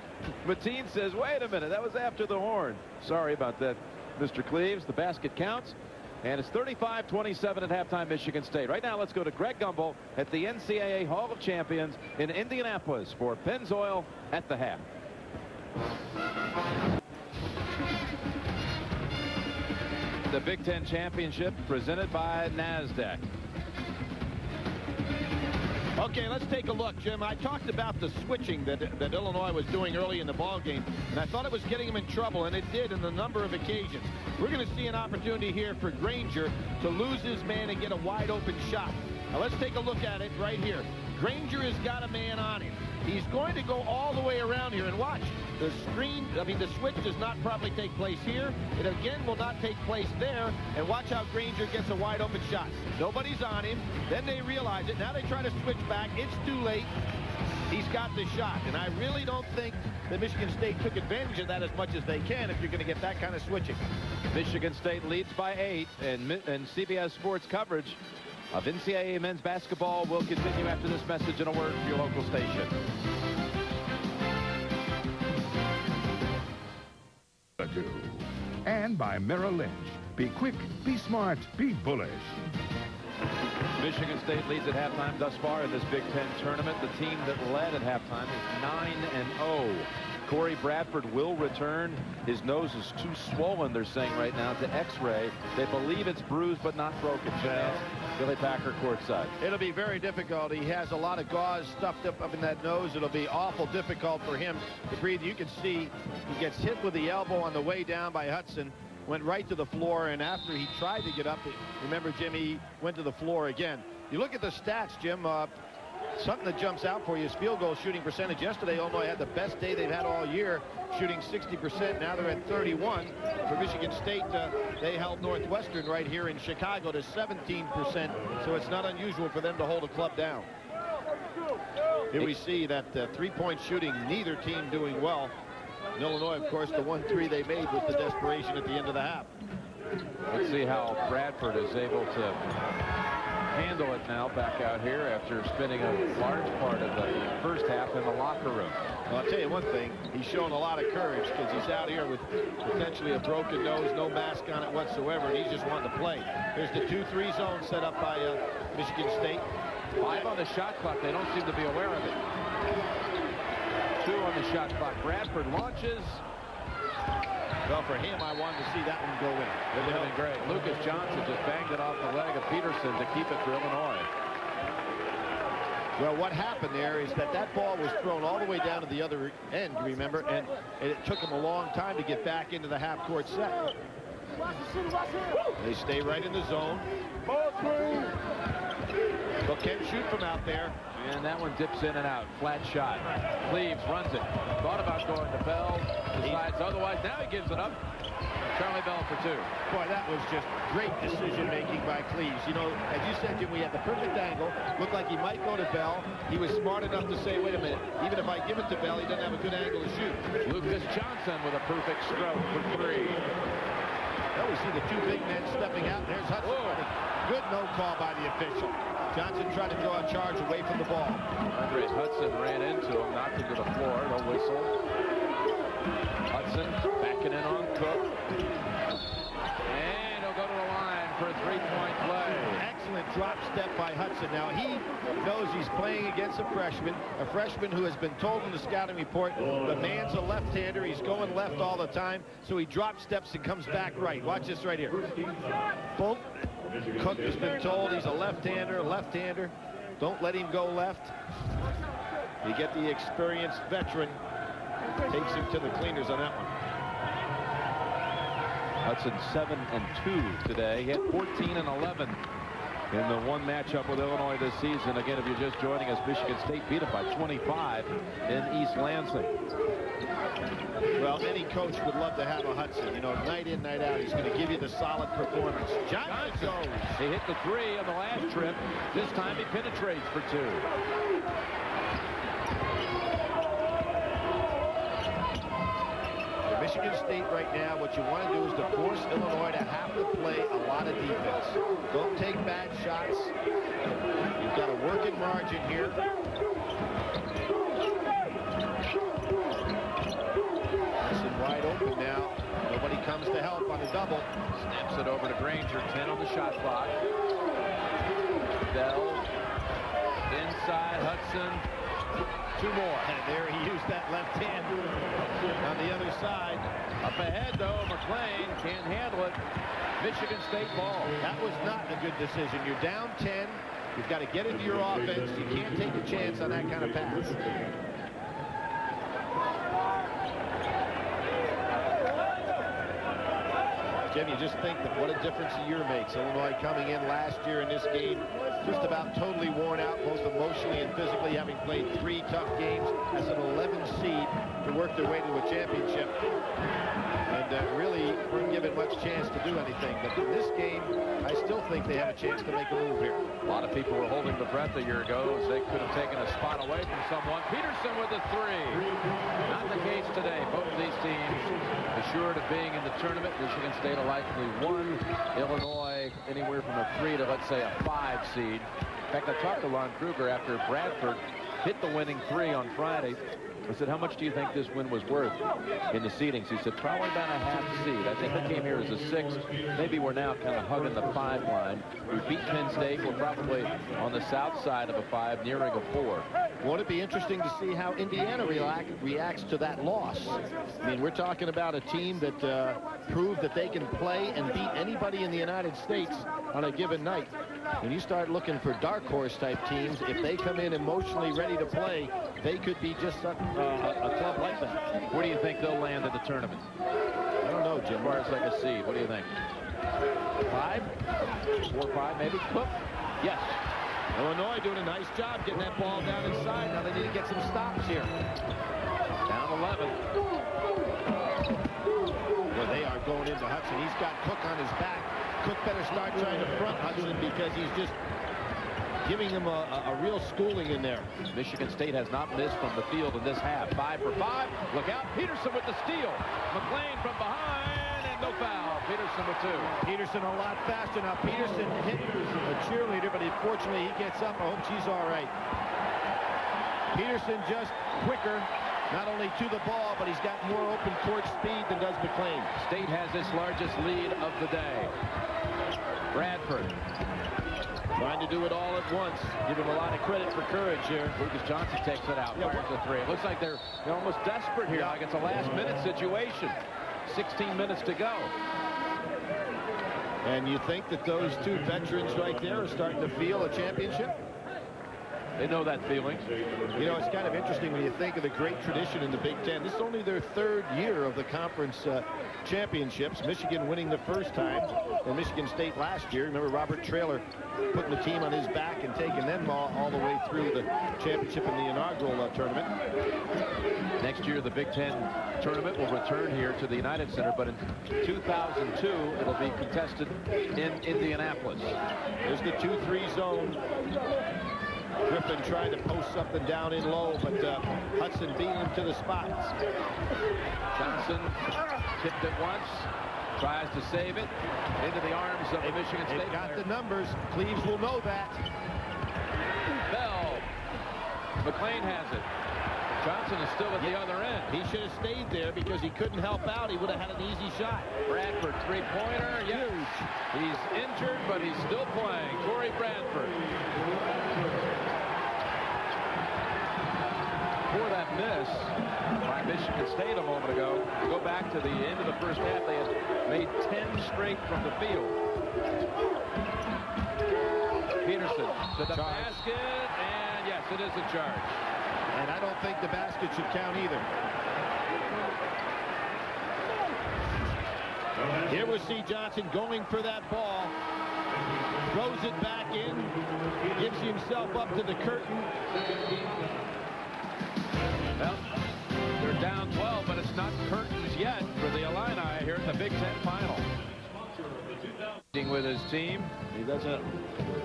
Mateen says, wait a minute, that was after the horn. Sorry about that, Mr. Cleaves. The basket counts. And it's 35-27 at halftime, Michigan State. Right now, let's go to Greg Gumbel at the NCAA Hall of Champions in Indianapolis for Pennzoil at the half. The Big Ten Championship presented by NASDAQ. Okay, let's take a look, Jim. I talked about the switching that, that Illinois was doing early in the ball game, and I thought it was getting them in trouble, and it did in a number of occasions. We're going to see an opportunity here for Granger to lose his man and get a wide open shot. Now let's take a look at it right here. Granger has got a man on him. He's going to go all the way around here and watch. The screen, I mean, the switch does not probably take place here. It again will not take place there. And watch how Granger gets a wide open shot. Nobody's on him. Then they realize it. Now they try to switch back. It's too late. He's got the shot. And I really don't think that Michigan State took advantage of that as much as they can if you're going to get that kind of switching. Michigan State leads by eight, and, and CBS Sports coverage of NCAA men's basketball will continue after this message and a word from your local station. And by Merrill Lynch. Be quick, be smart, be bullish. Michigan State leads at halftime thus far in this Big Ten tournament. The team that led at halftime is 9 and 0. Corey Bradford will return. His nose is too swollen, they're saying right now, to x-ray. They believe it's bruised but not broken. Yeah. Billy Packer courtside. It'll be very difficult. He has a lot of gauze stuffed up, up in that nose. It'll be awful difficult for him to breathe. You can see he gets hit with the elbow on the way down by Hutson went right to the floor, and after he tried to get up, remember, Jimmy went to the floor again. You look at the stats, Jim. Uh, something that jumps out for you is field goal shooting percentage. Yesterday, Illinois had the best day they've had all year, shooting 60%. Now they're at 31. For Michigan State, uh, they held Northwestern right here in Chicago to 17%, so it's not unusual for them to hold a club down. Here we see that uh, three-point shooting, neither team doing well. Illinois, of course, the one three they made was the desperation at the end of the half. Let's see how Bradford is able to handle it now back out here after spending a large part of the first half in the locker room. Well, I'll tell you one thing. He's showing a lot of courage because he's out here with potentially a broken nose, no mask on it whatsoever, and he's just wanting to play. There's the 2-3 zone set up by uh, Michigan State. Five on the shot clock. They don't seem to be aware of it two on the shot clock. Bradford launches. Well, for him, I wanted to see that one go in. It would have been great. Lucas Johnson just banged it off the leg of Peterson to keep it for Illinois. Well, what happened there is that that ball was thrown all the way down to the other end, remember? And it took him a long time to get back into the half-court set. They stay right in the zone. But can shoot from out there. And that one dips in and out. Flat shot. Cleaves runs it. Thought about going to Bell. Decides otherwise. Now he gives it up. Charlie Bell for two. Boy, that was just great decision-making by Cleaves. You know, as you said, Jim, we had the perfect angle. Looked like he might go to Bell. He was smart enough to say, wait a minute, even if I give it to Bell, he doesn't have a good angle to shoot. Lucas Johnson with a perfect stroke for three. Now we see the two big men stepping out. There's Hutson. Good no call by the official. Johnson tried to draw a charge away from the ball. Andre Hutson ran into him, knocked him to the floor. No whistle. Hutson backing in on Cook. And he'll go to the line for a three-point play. Excellent drop step by Hutson. Now, he knows he's playing against a freshman, a freshman who has been told in the scouting report the man's a left-hander. He's going left all the time, so he drop steps and comes back right. Watch this right here. Boom. Cook has been told he's a left-hander, left-hander. Don't let him go left. You get the experienced veteran. Takes him to the cleaners on that one. Hutson 7 and 2 today. He had 14 and 11 in the one matchup with Illinois this season. Again, if you're just joining us, Michigan State beat him by 25 in East Lansing. Well, any coach would love to have a Hutson. You know, night in, night out, he's going to give you the solid performance. Johnson goes. He hit the three on the last trip. This time he penetrates for two. Michigan State right now, what you want to do is to force Illinois to have to play a lot of defense. Don't take bad shots. You've got a working margin here. wide open now. Nobody comes to help on the double. Snaps it over to Granger. 10 on the shot clock. Bell. Inside Hutson. Two more. And there he used that left hand on the other side. Up ahead, though, McClain can't handle it. Michigan State ball. That was not a good decision. You're down 10. You've got to get into your offense. You can't take a chance on that kind of pass. Jim, you just think that what a difference a year makes. Illinois coming in last year in this game just about totally worn out both emotionally and physically, having played three tough games as an 11 seed to work their way to a championship. And uh, really weren't given much chance to do anything. But in this game, I still think they have a chance to make a move here. A lot of people were holding their breath a year ago as they could have taken a spot away from someone. Peterson with a three. Not the case today. Both of these teams assured of being in the tournament. Michigan State will likely one. Illinois anywhere from a three to, let's say, a five seed. In fact, I talked to Lon Kruger after Bradford hit the winning three on Friday. I said, how much do you think this win was worth in the seedings? He said, probably about a half seed. I think they came here as a six. Maybe we're now kind of hugging the five line. We beat Penn State. We're probably on the south side of a five, nearing a four. Won't it be interesting to see how Indiana reacts to that loss? I mean, we're talking about a team that uh, proved that they can play and beat anybody in the United States on a given night. When you start looking for dark horse type teams, if they come in emotionally ready to play, they could be just a, uh, a club like that. Where do you think they'll land at the tournament? I don't know, Jim. Far as like a seed, what do you think? Five? Four, five, maybe? Cook? Yes. Illinois doing a nice job getting that ball down inside. Now they need to get some stops here. Down 11. Well, they are going into Hutson. He's got Cook on his back. Cook better start trying to front Hutson because he's just giving them a, a, real schooling in there. Michigan State has not missed from the field in this half. Five for five. Look out. Peterson with the steal. McClain from behind and no foul. Peterson with two. Peterson a lot faster. Now Peterson hit a cheerleader, but fortunately he gets up. I hope she's all right. Peterson just quicker not only to the ball, but he's got more open court speed than does McClain. State has its largest lead of the day. Bradford. Trying to do it all at once. Give him a lot of credit for courage here. Lucas Johnson takes it out. Yeah, a three. It looks like they're, they're almost desperate here. Like it's a last-minute situation. 16 minutes to go. And you think that those two veterans right there are starting to feel a championship? They know that feeling. You know, it's kind of interesting when you think of the great tradition in the Big Ten. This is only their third year of the conference uh, championships. Michigan winning the first time, and Michigan State last year. Remember Robert Traylor putting the team on his back and taking them all, all the way through the championship in the inaugural uh, tournament. Next year, the Big Ten tournament will return here to the United Center, but in 2002, it'll be contested in Indianapolis. There's the 2-3 zone. Griffin tried to post something down in low, but uh, Hutson beat him to the spot. Johnson tipped it once, tries to save it into the arms of the Michigan State got player. the numbers. Cleaves will know that. Bell. McClain has it. Johnson is still at the other end. He should have stayed there because he couldn't help out. He would have had an easy shot. Bradford, three-pointer. Huge. He's injured, but he's still playing. Corey Bradford. For that miss by Michigan State a moment ago, go back to the end of the first half, they had made 10 straight from the field. Peterson to the charge. basket, and yes, it is a charge. And I don't think the basket should count either. Here we see Johnson going for that ball. Throws it back in. Gives himself up to the curtain. Well, they're down 12, but it's not curtains yet for the Illini here in the Big Ten final. With his team. He does a